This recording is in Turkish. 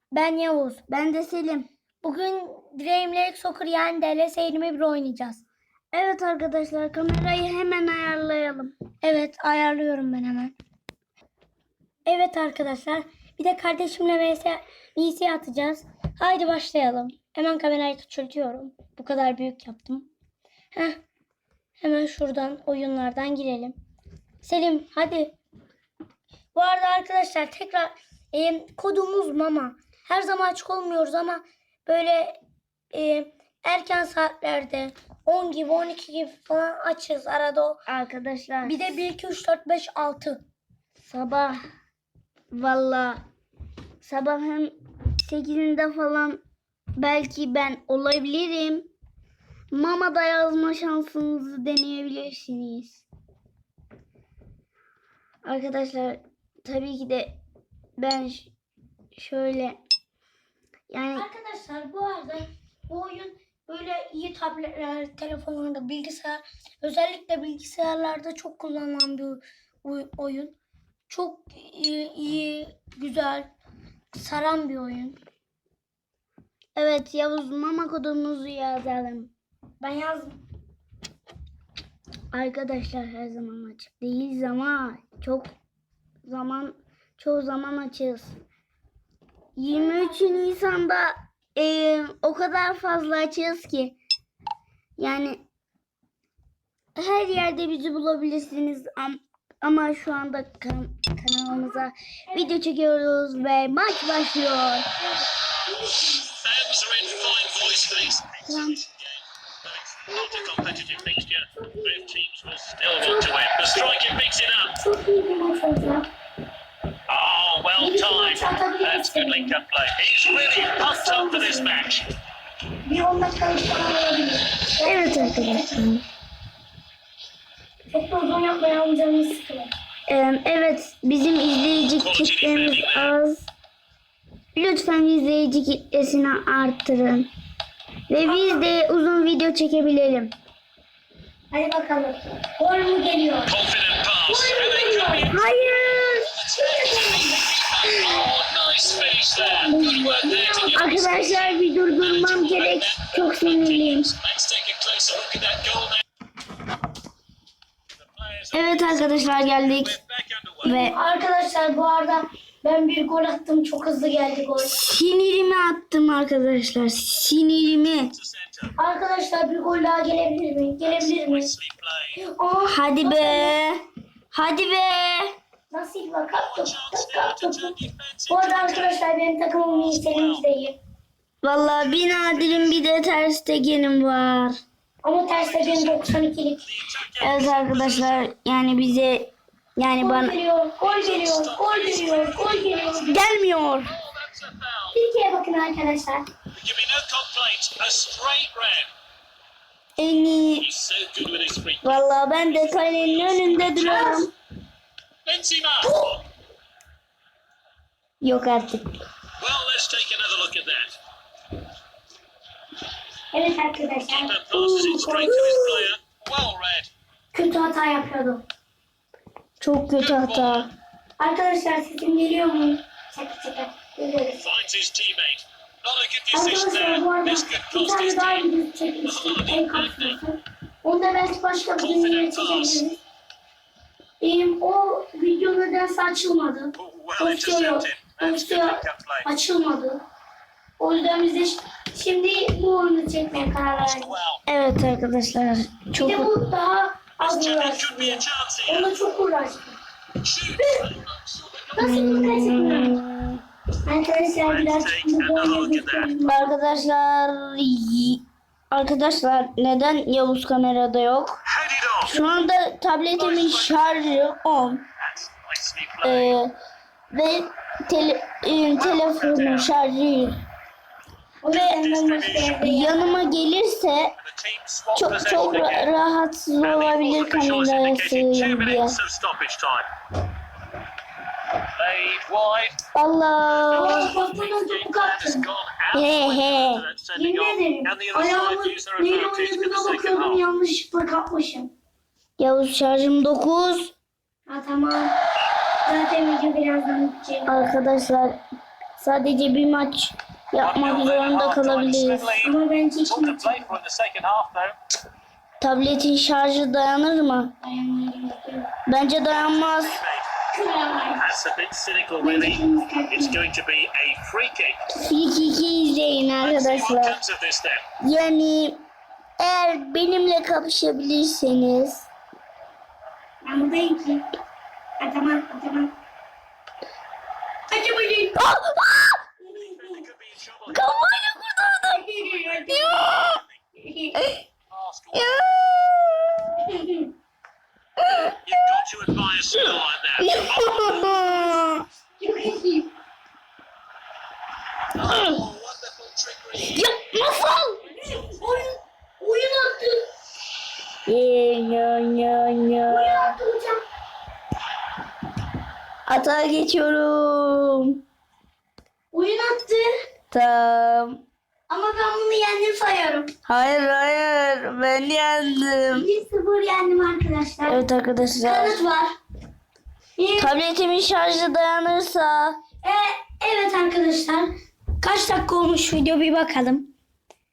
Ben Yavuz. Ben de Selim. Bugün Dream League Soccer yani DLS 21 oynayacağız. Evet arkadaşlar kamerayı hemen ayarlayalım. Evet ayarlıyorum ben hemen. Evet arkadaşlar bir de kardeşimle vs VC atacağız. Haydi başlayalım. Hemen kamerayı küçültüyorum. Bu kadar büyük yaptım. Heh. Hemen şuradan oyunlardan girelim. Selim hadi. Bu arada arkadaşlar tekrar e, kodumuz mama. Her zaman açık olmuyoruz ama böyle e, erken saatlerde 10 gibi 12 gibi falan açız arada. Arkadaşlar Bir de 1 2 3 4 5 6. sabah valla sabahın 8'inde falan belki ben olabilirim. Mama'da yazma şansınızı deneyebilirsiniz. Arkadaşlar tabii ki de ben şöyle yani Arkadaşlar bu arada bu oyun böyle iyi tabletler, telefonlarda, bilgisayar özellikle bilgisayarlarda çok kullanılan bir oy- oyun. Çok iyi, iyi, güzel, saran bir oyun. evet Yavuz Mama kodumuzu yazalım. Ben yazdım. Arkadaşlar her zaman açık değiliz ama çok zaman çoğu zaman açığız. 23 Nisan'da eee, o kadar fazla açığız ki yani her yerde bizi bulabilirsiniz am- ama şu anda kan- kanalımıza video çekiyoruz ve maç başlıyor. Not a competitive fixture. Both teams will still want to win. The striker picks it up. Çok iyi bir maç olacak. Oh, well timed. That's good link up play. He's really pumped up for this match. Bir 10 dakikalık falan olabilir. Evet arkadaşlar. Çok da uzun yapmayalım canımız sıkılır. Ee, Evet, bizim izleyici kitlemiz az. Lütfen izleyici kitlesini arttırın. Ve biz de uzun video çekebilelim. Hadi bakalım. Gol mü geliyor? Hayır! Oh, Arkadaşlar bir durdurmam gerek. Çok sinirliyim. Evet arkadaşlar geldik. Ve Arkadaşlar bu arada ben bir gol attım. Çok hızlı geldi gol. sinirimi attım arkadaşlar. Sinirimi. Arkadaşlar bir gol daha gelebilir mi? Gelebilir mi? Aa, Hadi be. Hadi be. nasıl bak attım. turn defense Bu arada arkadaşlar benim takımım iyi. Senin de iyi. Vallahi bir Nadir'in bir de ters tekenim var. Ama ters de benim 92'lik. Evet arkadaşlar yani bize yani Gol bana geliyor. Gol geliyor. Gol geliyor. Gol geliyor. gelmiyor. Foul. Türkiye'ye bakın arkadaşlar. En iyi. Vallahi ben de kalenin önünde duruyorum. Yok artık. Evet arkadaşlar. Kötü hata yapıyordum. Çok kötü hata. Arkadaşlar sesim geliyor mu? Şaka şaka. Geliyoruz. Arkadaşlar bir his tane daha team. video çekmiştim. En kapsası. Onu da belki başka bir videoya çekebiliriz. Benim o video nedense açılmadı. Dosya link up play. açılmadı. O yüzden biz de şimdi bu oyunu çekmeye karar verdik. Evet arkadaşlar. Bir Çok de bu daha az uğraştı. Ona çok uğraştı. Nasıl bu kaçırmıyor? Arkadaşlar biraz arkadaşlar arkadaşlar neden Yavuz kamerada yok? Şu anda tabletimin şarjı 10. That's nicely played. Ee, ve tele, e, telefonun şarjı ya. yanıma gelirse çok çok rahatsız olabilir sığayım diye. Out He he. Yemin ederim. Ayağımın neyle oynadığına bakıyordum yanlışlıkla kapmışım. Yavuz şarjım 9. Ha tamam. Zaten video birazdan bitecek. Arkadaşlar sadece bir maç yapmak zorunda kalabiliriz. Ama half, though. Tabletin şarjı dayanır mı? dayanmayabilir. Bence dayanmaz. That's a bit cynical, really. It's going to be a free kick. Free kick'i izleyin arkadaşlar. comes of this then. Yani eğer benimle kapışabilirseniz Ben buradayım ki. Be in trouble. Kafayla kurtardım. Last Ya! To admire skill like that. Oh, wonderful trickery. ya nasıl? Oyun, oyun attı. Ya ya ya Oyun attı hocam. Atağa geçiyorum. Oyun attı. Tamam. Ama ben bunu yendim sayıyorum. Hayır hayır ben yendim. 1-0 yendim arkadaşlar. Evet arkadaşlar. Kanıt var. Tabletimin şarjı dayanırsa. e, evet arkadaşlar. Kaç dakika olmuş video bir bakalım.